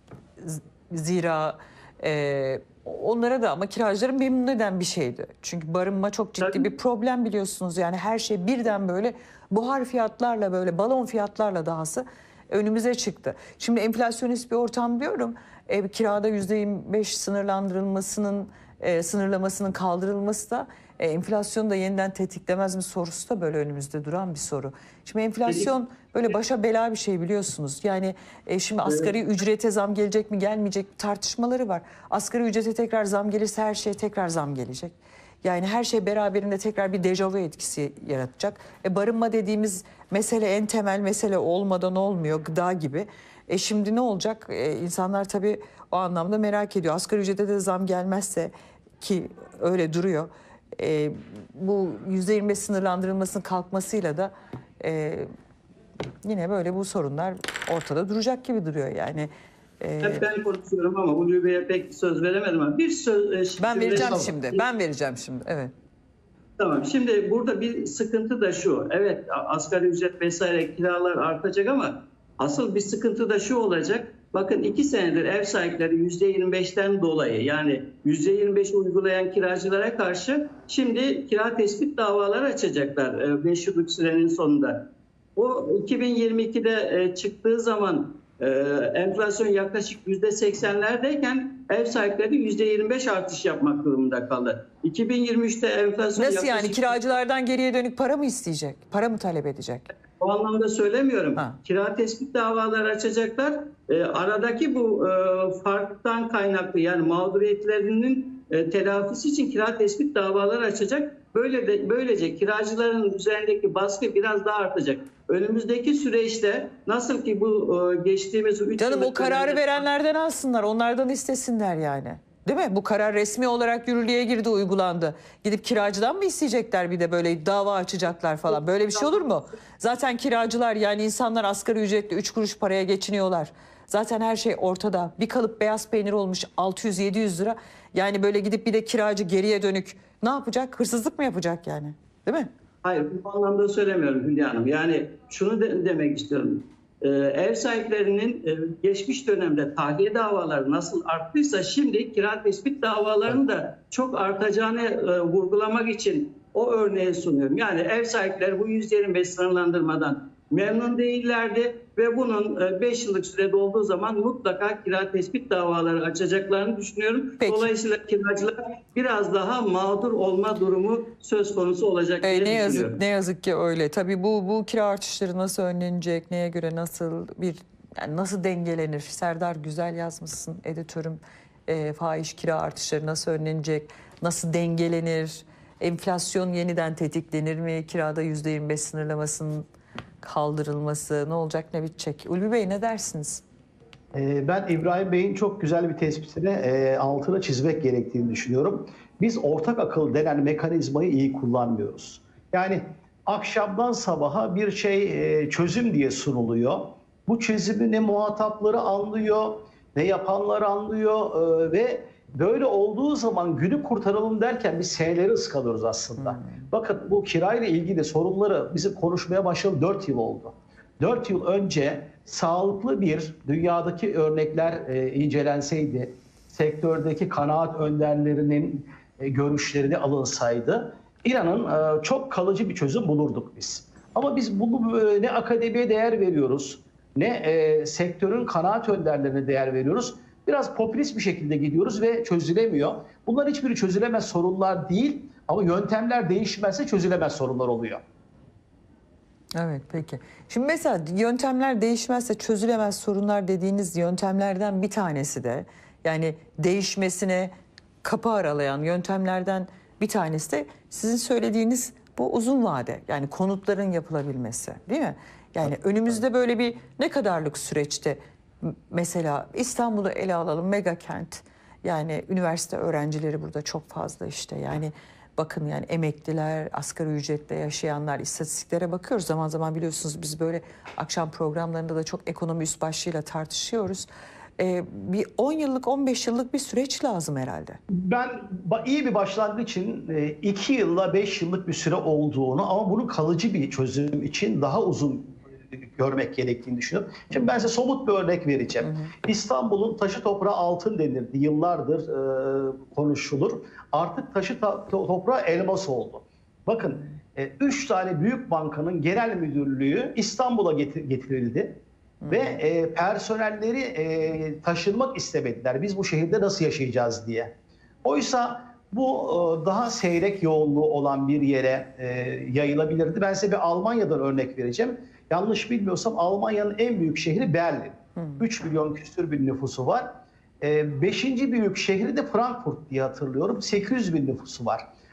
zira e, onlara da ama kiracıların memnun eden bir şeydi. Çünkü barınma çok ciddi Tabii. bir problem biliyorsunuz. Yani her şey birden böyle buhar fiyatlarla böyle balon fiyatlarla dahası önümüze çıktı. Şimdi enflasyonist bir ortam diyorum. Ev kirada %25 sınırlandırılmasının e, sınırlamasının kaldırılması da e, enflasyonu da yeniden tetiklemez mi sorusu da böyle önümüzde duran bir soru. Şimdi enflasyon böyle başa bela bir şey biliyorsunuz. Yani e, şimdi asgari ücrete zam gelecek mi gelmeyecek mi tartışmaları var. Asgari ücrete tekrar zam gelirse her şeye tekrar zam gelecek. Yani her şey beraberinde tekrar bir dejavu etkisi yaratacak. E, barınma dediğimiz mesele en temel mesele olmadan olmuyor gıda gibi. E şimdi ne olacak? E, insanlar tabii o anlamda merak ediyor. Asgari ücrete de zam gelmezse ki öyle duruyor. E, bu %25 sınırlandırılmasının kalkmasıyla da e, yine böyle bu sorunlar ortada duracak gibi duruyor yani. E, Hep ben konuşuyorum ama Ulvi Bey'e pek söz veremedim ama bir söz... e, ben vereceğim şimdi. Ben vereceğim şimdi. Evet. Tamam. Şimdi burada bir sıkıntı da şu. Evet asgari ücret vesaire kiralar artacak ama asıl bir sıkıntı da şu olacak. Bakın iki senedir ev sahipleri %25'ten dolayı yani %25 uygulayan kiracılara karşı şimdi kira tespit davaları açacaklar 5 yıllık sürenin sonunda. O 2022'de e, çıktığı zaman e, enflasyon yaklaşık %80'lerdeyken ev sahipleri %25 artış yapmak durumunda kaldı. 2023'te enflasyon Nasıl yani yaklaşık- kiracılardan geriye dönük para mı isteyecek? Para mı talep edecek? O anlamda söylemiyorum. Ha. Kira tespit davaları açacaklar. E, aradaki bu e, farktan kaynaklı yani mağduriyetlerinin e, telafisi için kira tespit davaları açacak. Böyle de böylece kiracıların üzerindeki baskı biraz daha artacak. Önümüzdeki süreçte nasıl ki bu e, geçtiğimiz üç Canım o kararı verenlerden alsınlar, onlardan istesinler yani. Değil mi? Bu karar resmi olarak yürürlüğe girdi, uygulandı. Gidip kiracıdan mı isteyecekler bir de böyle dava açacaklar falan? Böyle bir şey olur mu? Zaten kiracılar yani insanlar asgari ücretle 3 kuruş paraya geçiniyorlar. Zaten her şey ortada. Bir kalıp beyaz peynir olmuş 600-700 lira. Yani böyle gidip bir de kiracı geriye dönük ne yapacak? Hırsızlık mı yapacak yani? Değil mi? Hayır bu anlamda söylemiyorum Hülya Hanım. Yani şunu de- demek istiyorum. e, ev sahiplerinin e, geçmiş dönemde tahliye davaları nasıl arttıysa şimdi kira tespit davalarının da çok artacağını e, vurgulamak için o örneği sunuyorum. Yani ev sahipleri bu 125 sınırlandırmadan memnun değillerdi ve bunun 5 yıllık sürede olduğu zaman mutlaka kira tespit davaları açacaklarını düşünüyorum. Peki. Dolayısıyla kiracılar biraz daha mağdur olma durumu söz konusu olacak diye E, ne yazık ne yazık ki öyle. Tabii bu bu kira artışları nasıl önlenecek? Neye göre nasıl bir yani nasıl dengelenir? Serdar güzel yazmışsın editörüm. E, fahiş kira artışları nasıl önlenecek? Nasıl dengelenir? Enflasyon yeniden tetiklenir mi? Kirada %25 sınırlamasının kaldırılması ne olacak ne bitecek? Ulvi Bey ne dersiniz? Ee, Ben İbrahim Bey'in çok güzel bir tespitine e, altına çizmek gerektiğini düşünüyorum. Biz ortak akıl denen mekanizmayı iyi kullanmıyoruz. Yani akşamdan sabaha bir şey e, çözüm diye sunuluyor. Bu çözümü ne muhatapları anlıyor, ne yapanlar anlıyor e, ve böyle olduğu zaman günü kurtaralım derken biz seneleri ıskalıyoruz aslında. Bakın bu kirayla ilgili sorunları bizim konuşmaya başlayalı 4 yıl oldu. 4 yıl önce sağlıklı bir dünyadaki örnekler e, incelenseydi, sektördeki kanaat önderlerinin e, görüşlerini alınsaydı, inanın e, çok kalıcı bir çözüm bulurduk biz. Ama biz bunu e, ne akademiye değer veriyoruz, ne e, sektörün kanaat önderlerine değer veriyoruz. Biraz popülist bir şekilde gidiyoruz ve çözülemiyor. Bunlar hiçbiri çözülemez sorunlar değil ama yöntemler değişmezse çözülemez sorunlar oluyor. Evet peki. Şimdi mesela yöntemler değişmezse çözülemez sorunlar dediğiniz yöntemlerden bir tanesi de yani değişmesine kapı aralayan yöntemlerden bir tanesi de sizin söylediğiniz bu uzun vade yani konutların yapılabilmesi değil mi? Yani önümüzde böyle bir ne kadarlık süreçte mesela İstanbul'u ele alalım mega kent yani üniversite öğrencileri burada çok fazla işte yani bakın yani emekliler, asgari ücretle yaşayanlar istatistiklere bakıyoruz. Zaman zaman biliyorsunuz biz böyle akşam programlarında da çok ekonomi üst başlığıyla tartışıyoruz. Ee, bir 10 yıllık 15 yıllık bir süreç lazım herhalde. Ben iyi bir başlangıç için 2 yılla 5 yıllık bir süre olduğunu ama bunun kalıcı bir çözüm için daha uzun e, görmek gerektiğini düşünüyorum. Şimdi ben size somut bir örnek vereceğim. İstanbul'un taşı toprağı altın denirdi. Yıllardır e, konuşulur. Artık taşı ta- to- toprağı elmas oldu. Bakın 3 tane büyük bankanın genel müdürlüğü İstanbul'a getir- getirildi. Ve e, personelleri e, taşınmak istemediler. Biz bu şehirde nasıl yaşayacağız diye. Oysa bu e, daha seyrek yoğunluğu olan bir yere e, yayılabilirdi. Ben size bir Almanya'dan örnek vereceğim. Yanlış bilmiyorsam Almanya'nın en büyük şehri Berlin. 3 milyon küsür bir nüfusu var. E, beşinci büyük şehri de Frankfurt diye hatırlıyorum. 800 bin nüfusu var.